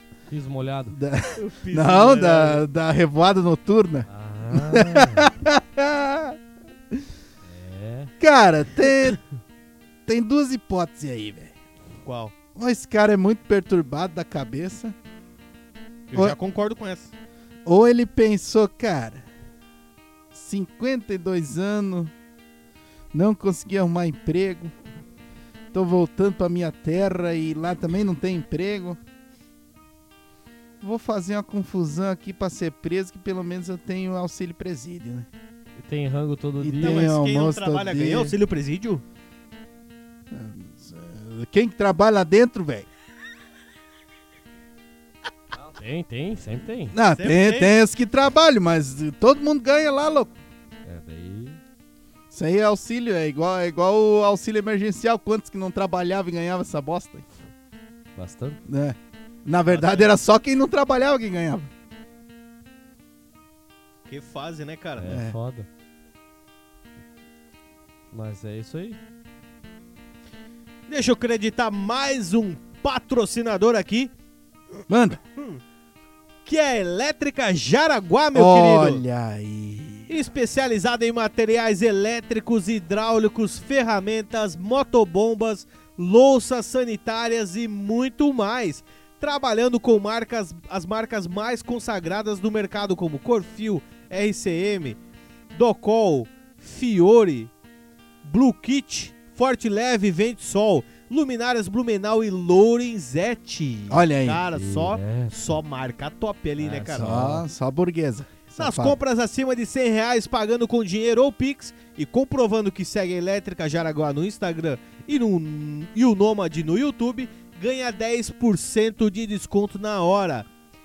Fiz molhado. da- Eu fiz não, isso, né? da, da revoada noturna. Ah, é. Cara, tem, tem duas hipóteses aí, velho. Qual? Ou esse cara é muito perturbado da cabeça, Eu Oi. já concordo com essa. Tá, ou ele pensou, cara, 52 anos, não consegui arrumar emprego, tô voltando pra minha terra e lá também não tem emprego. Vou fazer uma confusão aqui pra ser preso, que pelo menos eu tenho auxílio presídio, né? E tem rango todo E dia. Não, tem- mas quem não almoço trabalha todo dia. ganha auxílio presídio? Quem que trabalha lá dentro, velho? Não, tem, tem, sempre tem. Não, Sempre tem, tem. tem os que trabalham, mas todo mundo ganha lá, louco. É, daí. Isso aí é auxílio, é igual, é igual o auxílio emergencial. Quantos que não trabalhavam e ganhavam essa bosta? aí? Bastante. É. Na verdade, era só quem não trabalhava que ganhava. Que fase, né, cara? É, É. foda. Mas é isso aí. Deixa eu acreditar mais um patrocinador aqui, Manda. que é a Elétrica Jaraguá, meu querido. Olha aí. especializada em materiais elétricos, hidráulicos, ferramentas, motobombas, louças sanitárias e muito mais. Trabalhando com marcas, as marcas mais consagradas do mercado, como Corfil, RCM, Docol, Fiore, Blue Kit, Forte Leve, Vente Sol, Luminárias Blumenau e Lorenzetti. Olha aí. Cara, só, É. só marca top ali, né, É, cara? Só, só burguesa. Nas Safado. compras acima de 100 reais, pagando com dinheiro ou Pix e comprovando que segue a Elétrica Jaraguá no Instagram e, no, e o Nômade no YouTube, ganha 10% de desconto na hora.